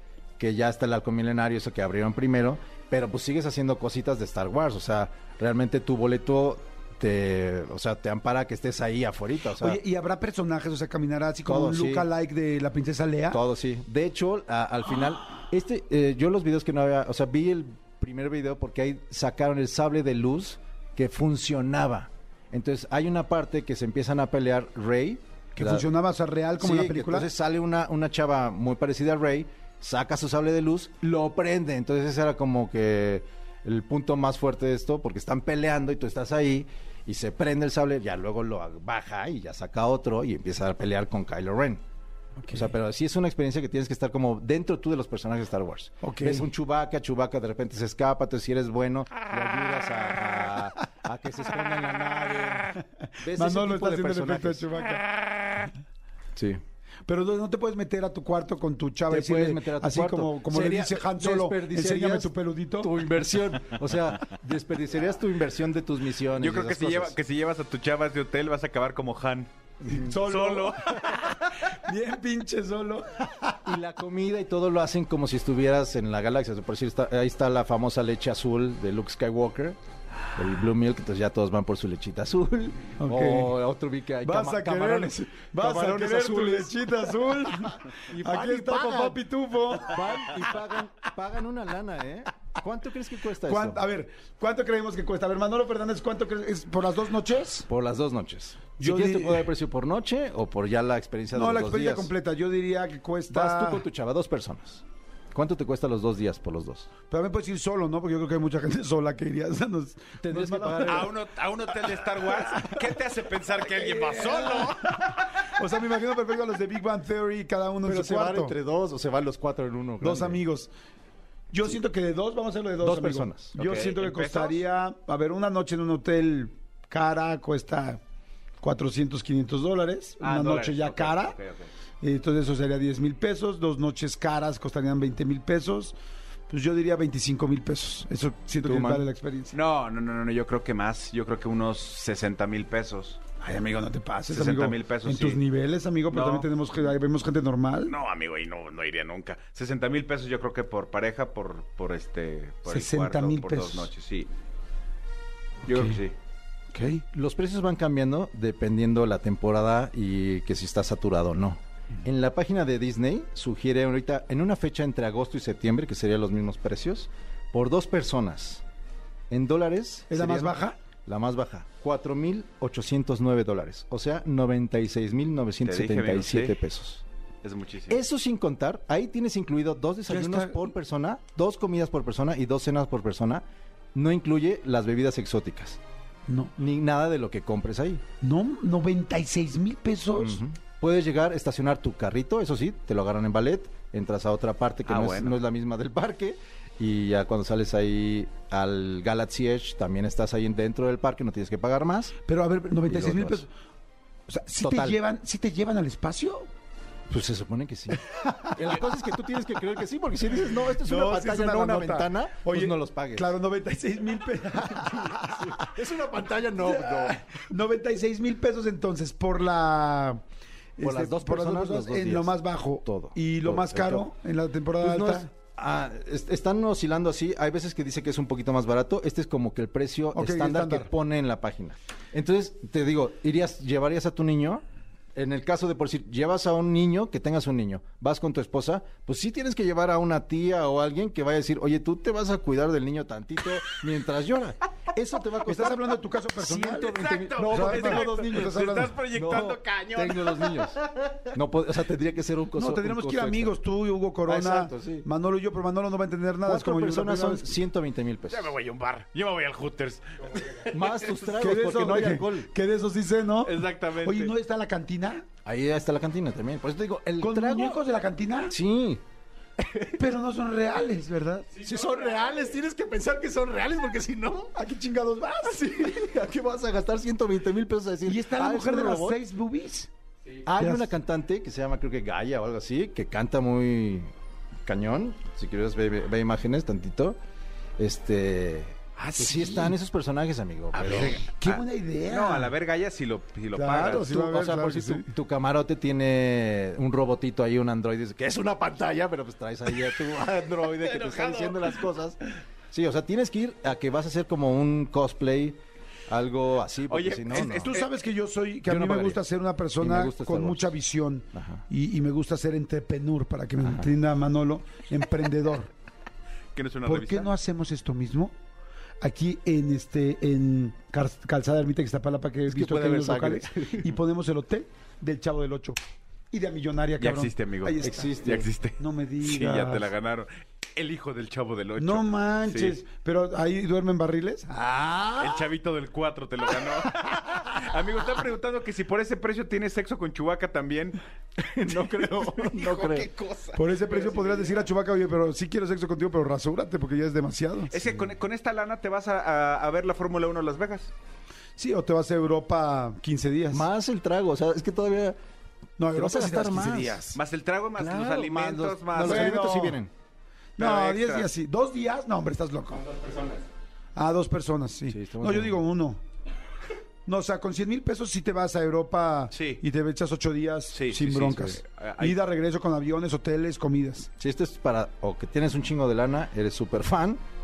que ya está el arco milenario, eso que abrieron primero, pero pues sigues haciendo cositas de Star Wars, o sea, realmente tu boleto te, o sea, te ampara que estés ahí afuera, o sea, Oye, ¿y habrá personajes? O sea, caminará así como Todo, un sí. lookalike de la princesa Lea. Todo, sí. De hecho, a- al final, este, eh, yo los videos que no había, o sea, vi el primer video porque ahí sacaron el sable de luz que funcionaba. Entonces, hay una parte que se empiezan a pelear Rey. Que la- funcionaba, o sea, real como Sí, en la que película. Entonces sale una, una chava muy parecida a Rey, saca su sable de luz, lo prende. Entonces ese era como que el punto más fuerte de esto, porque están peleando y tú estás ahí y se prende el sable, ya luego lo a- baja y ya saca otro y empieza a pelear con Kylo Ren. O sea, pero sí es una experiencia que tienes que estar como dentro tú de los personajes de Star Wars. Ok. Es un Chewbacca, Chewbacca de repente se escapa, entonces si eres bueno, le Ah. ayudas a, a- a que se esconda en la nave. Ves ese Manolo está tipo haciendo el de efecto de personajes. Chewbacca. Sí. Pero no no te puedes meter a tu cuarto con tu chava te y decirle, puedes meter a tu así cuarto. como, como le Sería- dice Han Solo, desperdiciarías enséñame tu peludito. Tu inversión. O sea, desperdiciarías tu inversión de tus misiones. Yo y creo que esas si, lleva- cosas. que si llevas a tu chava a ese hotel vas a acabar como Han. Solo. Solo. Bien pinche solo. Y la comida y todo lo hacen como si estuvieras en la galaxia. Por decir, está- ahí está la famosa leche azul de Luke Skywalker. El Blue Milk, entonces ya todos van por su lechita azul. Ok. O otro vi que hay Vas cama- a querer, camarones. vas a camarones querer azules. tu lechita azul. Aquí pan y está pagan. papá Pitufo. Van y pagan, pagan una lana, ¿eh? ¿Cuánto crees que cuesta ¿Cuán- esto? a ver, ¿cuánto creemos que cuesta? A ver, Manolo Fernández, ¿cuánto crees? ¿Es ¿Por las dos noches? Por las dos noches. Si Yo quieres di- te puedo dar precio por noche o por ya la experiencia de No, los la dos experiencia días. completa. Yo diría que cuesta. Vas tú con tu chava, dos personas. ¿Cuánto te cuesta los dos días por los dos? Pero también puedes ir solo, ¿no? Porque yo creo que hay mucha gente sola que iría. O sea, nos- Tendrías nos que van a- pagar A un, hot- a un hotel de Star Wars, ¿qué te hace pensar que alguien va solo? O sea, me imagino perfecto a los de Big Bang Theory, cada uno en su cuarto. dos o se van los cuatro en uno. Dos grande. amigos. Yo siento que de dos, vamos a hacerlo de dos. Dos amigo. personas. Yo Ok, siento que ¿en pesos? costaría, a ver, una noche en un hotel cara cuesta 400, 500 dólares. Ah, una dólares, noche ya ok, cara. ok, ok. Entonces eso sería 10 mil pesos. Dos noches caras costarían 20 mil pesos. Pues yo diría 25 mil pesos. Eso siento Tú, que man. vale la experiencia. No, no, no, no, yo creo que más. Yo creo que unos 60 mil pesos. Ay, amigo, no te pases, 60 amigo. mil pesos, En sí. tus niveles, amigo, pero No. también tenemos que, ahí vemos gente normal. No, amigo, y no, no iría nunca. 60 mil pesos yo creo que por pareja, por, por este... Por el 60 cuarto, mil Por dos pesos. noches, sí. Yo creo que sí. Ok. Los precios van cambiando dependiendo la temporada y que si está saturado o no. En la página de Disney sugiere ahorita en una fecha entre agosto y septiembre, que serían los mismos precios, por dos personas. En dólares. ¿Es la más serían- baja? La más baja, 4.809 dólares, o sea, Te dije, amigo, 96.977 sí. pesos. Es muchísimo. Eso sin contar, ahí tienes incluido dos desayunos está. por persona, dos comidas por persona y dos cenas por persona. No incluye las bebidas exóticas, No. ni nada de lo que compres ahí. No, 96 mil pesos. Ujú. Puedes llegar, estacionar tu carrito, eso sí, te lo agarran en ballet, entras a otra parte que Ah, no, es, bueno. no es la misma del parque. Y ya cuando sales ahí al Galaxy Edge, también estás ahí dentro del parque, no tienes que pagar más. Pero a ver, 96 mil Y los pesos. O sea, ¿sí te, Total. llevan, ¿sí te llevan al espacio? Pues se supone que sí. La cosa es que tú tienes que creer que sí, porque si dices, no, Pues esto es una sí, pantalla, no una lanota. ventana, Oye, pues no los pagues. Claro, 96 mil pesos. Es una pantalla, no, Pues no. 96 mil pesos entonces por la... este, Por las dos personas, los dos en días. lo más bajo. Todo. Y lo Todo, más caro en la temporada Pues no alta. es- ah, es- están oscilando así. Hay veces que dice que es un poquito más barato. Este es como que el precio Ok, estándar, que estándar. pone en la página. Entonces, te digo, irías, llevarías a tu niño. En el caso de por si llevas a un niño, que tengas un niño, vas con tu esposa, pues sí tienes que llevar a una tía o alguien que vaya a decir, oye, tú te vas a cuidar del niño tantito mientras llora. Eso te va a ¿Me costar estás hablando de tu caso personal? 120 mil. Exacto, No, porque exacto. tengo dos niños. Estás hablando- proyectando No, cañón. Tengo dos niños. No, pod- o sea, tendría que ser un costo. No, tendríamos un que ir costo extra. amigos, tú, Hugo Corona, exacto, sí. Manolo y yo, pero Manolo no va a entender nada. Cuatro es como yo la personas primera son vez. 120 mil pesos. Ya me voy a un bar. Yo me voy al Hooters. Más tus tragos, Que de, porque eso, no hay que- alcohol. que de eso sí sé, ¿no? Exactamente. Oye, ¿no está la cantina? Ahí está la cantina también. Por eso te digo, el ¿Con trago... muñecos de la cantina? Sí. Pero no son reales, ¿verdad? Si son reales, tienes que pensar que son reales, porque si no. ¿A qué chingados vas? ¿A qué vas a gastar 120 mil pesos a decir? Ah, ¿Y está la "Ah, es mujer un de las robot"? seis boobies? Hay Ya. una cantante que se llama, creo que Gaia o algo así, que canta muy cañón. Si quieres, ve, ve- ve imágenes tantito. Este... Ah, pues sí. sí. están esos personajes, amigo. pero- ¡Qué buena idea! No, a la verga ya si lo, si lo Claro, pagas. sí. Tú, va a haber, o sea, claro por que si tu, sí. tu camarote tiene un robotito ahí, un androide, que es una pantalla, pero pues traes ahí a tu androide que te está diciendo las cosas. Sí, o sea, tienes que ir a que vas a hacer como un cosplay, algo así, porque Oye, si no, es- no. es tu- Tú sabes que yo soy, que a Yo mí no me pagaría. gusta ser una Y persona me gusta Star con Wars. mucha visión Ajá. y, y me gusta ser entrepreneur, para que me entienda Manolo, emprendedor. Que no es una ¿Por revista. qué no hacemos esto mismo? Aquí en este en Car- Calzada Ermita que está Palapa que he que visto que puede hay haber unos sangre. locales y ponemos el hotel del Chavo del Ocho y de Millonaria Ya cabrón. existe, amigo. Ahí está. Existe. Ya existe. No me digas. Sí, ya te la ganaron. El hijo del chavo del 8. No manches, pero ahí duermen barriles. El chavito del 4 te lo ganó. Amigo, está preguntando que si por ese precio tienes sexo con Chubaca también. No creo, no creo. Por ese precio podrías decir a Chubaca, oye, pero sí quiero sexo contigo, pero rasúrate porque ya es demasiado. Es que con, con esta lana te vas a, a- a ver la Fórmula 1 en Las Vegas. Sí, o te vas a Europa 15 días. Más el trago, o sea, es que todavía... no, te vas a Europa sí te vas gastar 15 más. días. Más el trago, más Claro, los alimentos, más... no, los Bueno. alimentos sí vienen. No, Pero 10 extra. días sí. ¿Dos días? No, hombre, estás loco. A Ah, dos personas, sí. Sí, estamos no, yo bien. digo uno. No, o sea, con 100 mil pesos sí te vas a Europa Sí. y te echas ocho días Sí, sin sí, sí, broncas. sí. Ahí- Ida, regreso con aviones, hoteles, comidas. Si esto es para... O que tienes un chingo de lana, eres súper fan